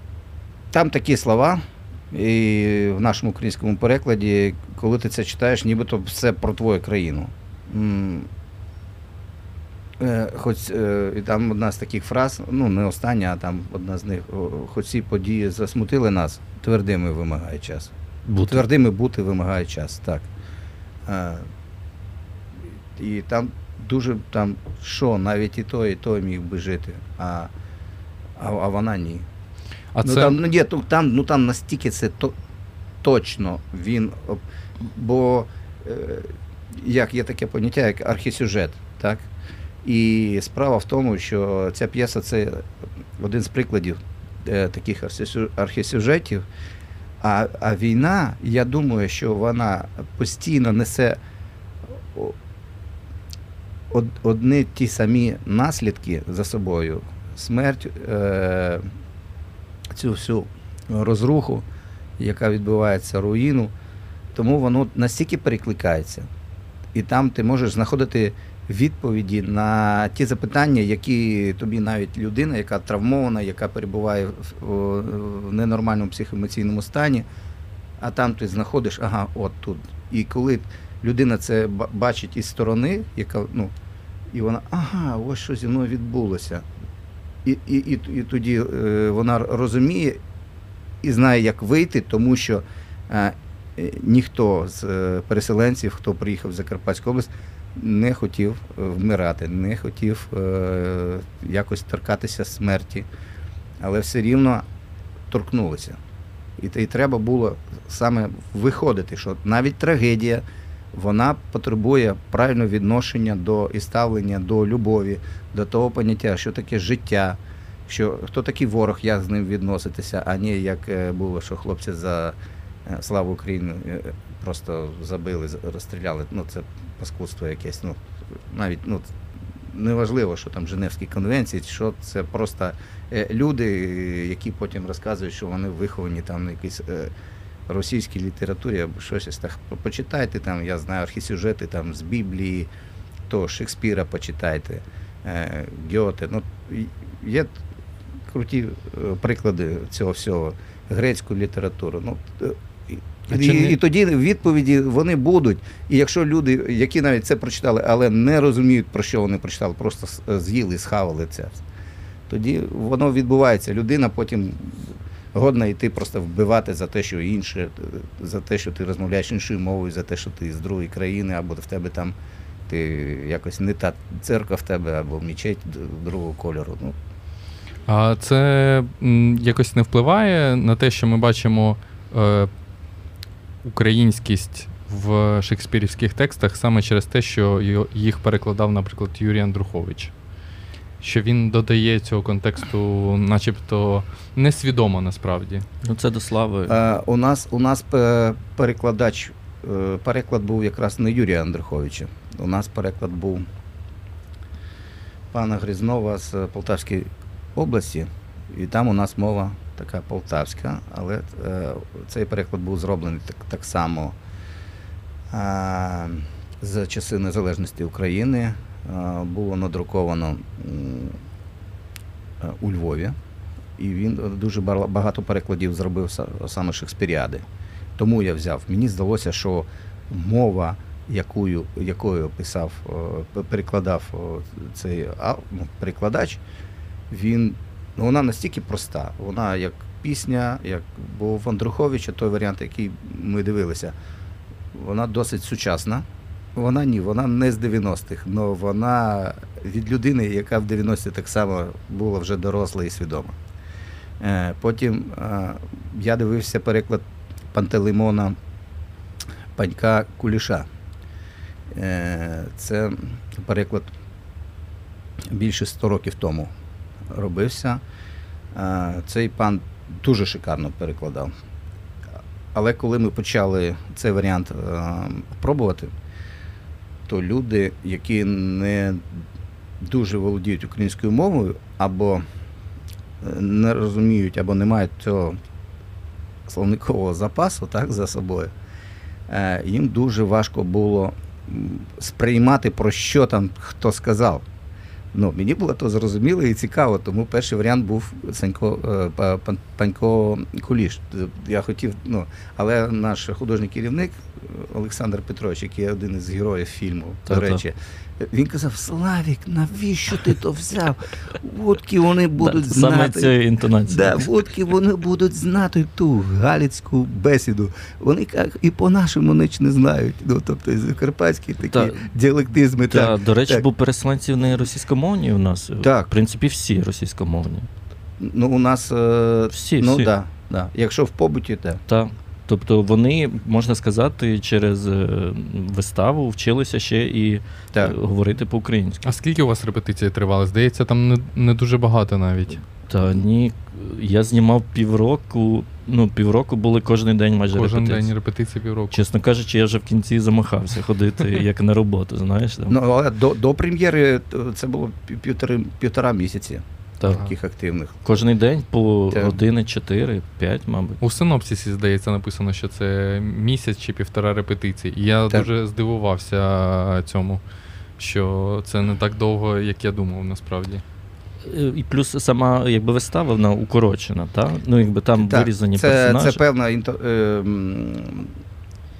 там такі слова, і в нашому українському перекладі, коли ти це читаєш, нібито все про твою країну. Е, Хоч е, і там одна з таких фраз, ну не остання, а там одна з них, хоч ці події засмутили нас, твердими вимагає час. Бути. Твердими бути вимагає час, так. І там дуже там що, навіть і той, і той міг би жити, а, а, а вона ні. А ну, це там, ну, то- там, ну, там настільки це то, точно він. Бо е, як є таке поняття, як архісюжет, так? І справа в тому, що ця п'єса це один з прикладів е, таких архісюжетів. А, а війна, я думаю, що вона постійно несе одні ті самі наслідки за собою. Смерть, е, цю всю розруху, яка відбувається, руїну. Тому воно настільки перекликається. І там ти можеш знаходити відповіді на ті запитання, які тобі навіть людина, яка травмована, яка перебуває в ненормальному психоемоційному стані, а там ти знаходиш, ага, от тут. І коли людина це бачить із сторони, яка, ну, І вона, ага, ось що зі мною відбулося. І, і, і, і тоді е, вона розуміє і знає, як вийти, тому що е, ніхто з е, переселенців, хто приїхав в Закарпатську область, не хотів вмирати, не хотів якось торкатися смерті, але все рівно торкнулися. І, і треба було саме виходити, що навіть трагедія вона потребує правильного відношення до і ставлення до любові, до того поняття, що таке життя, що хто такий ворог, як з ним відноситися, а не як е, було, що хлопці за е, славу України е, просто забили, розстріляли. Ну це паскудство якесь. Ну навіть ну неважливо, що там Женевські конвенції, що це просто люди, які потім розказують, що вони виховані там е, російській літературі або щось так. Почитайте там, я знаю, архісюжети там з Біблії, то Шекспіра почитайте, е, Гьоте. Ну, є круті е, приклади цього всього, грецьку літературу. Ну, е, А і, не- і тоді відповіді вони будуть. І якщо люди, які навіть це прочитали, але не розуміють, про що вони прочитали, просто з'їли, схавали це. Тоді воно відбувається. Людина потім годна йти просто вбивати за те, що інше, за те, що ти розмовляєш іншою мовою, за те, що ти з другої країни, або в тебе там ти якось не та церква в тебе, або мечеть другого кольору. Ну, А це якось не впливає на те, що ми бачимо е, українськість в шекспірівських текстах саме через те, що їх перекладав, наприклад, Юрій Андрухович. Що він додає цього контексту, начебто несвідомо насправді. Ну це до слави. Е, у нас у нас перекладач, е, переклад був якраз не Юрія Андруховича. У нас переклад був пана Грізнова з Полтавської області, і там у нас мова така полтавська, але е, цей переклад був зроблений так, так само е, за часи незалежності України. Е, було надруковано е, у Львові. І він дуже багато перекладів зробив саме Шекспіріади. Тому я взяв. Мені здалося, що мова, якою, якою писав, е, перекладав цей ну, перекладач, він, ну, вона настільки проста. Вона як пісня, як бо в Андруховича той варіант, який ми дивилися, вона досить сучасна. Вона ні, вона не з 90-х, але вона від людини, яка в 90-ті так само була вже доросла і свідома. Е, Потім е, я дивився переклад Пантелеймона Панька Куліша. Е, Це переклад більше 100 років тому робився. Цей пан дуже шикарно перекладав. Але коли ми почали цей варіант пробувати, то люди, які не дуже володіють українською мовою, або е, не розуміють, або не мають цього словникового запасу так, за собою, е, їм дуже важко було сприймати, про що там хто сказав. Ну, мені було то зрозуміло і цікаво, тому перший варіант був Санько, е, Па- Пан- Панько Куліш. Я хотів, ну, але наш художній керівник Олександр Петрович, який є один із героїв фільму, до речі, він казав: Славік, навіщо ти то взяв? Водки вони будуть Да, Саме знати. цієї інтонації. Да, водки вони будуть знати ту галицьку бесіду. Вони як і по-нашому ніч не знають. Ну, тобто закарпатські такі Та- діалектизми. Та, так. до речі, так. бо переселенці не російськомовні у нас. Так. В принципі, всі російськомовні. Ну, у нас е, Всі, ну, всі. Да, да. Якщо в побуті, так. Так. Тобто вони, можна сказати, через е, виставу вчилися ще і Так. е, говорити по-українськи. А скільки у вас репетиції тривали? Здається, там не, не дуже багато навіть. Та ні, я знімав півроку. Ну, півроку були кожен день майже Кожен репетиції. день репетиції півроку. Чесно кажучи, я вже в кінці замахався ходити як на роботу, знаєш. Там. Ну, але до, до прем'єри е, це було півтори, півтора місяці так. таких активних. Кожен день по Так. години 4-5, мабуть. У синопсисі, здається, написано, що це місяць чи півтора репетиції. І я Так. дуже здивувався цьому, що це не так довго, як я думав, насправді. І плюс сама якби вистава вона укорочена, та? Ну, якби там Так, вирізані це, персонажі. це певна інто, е,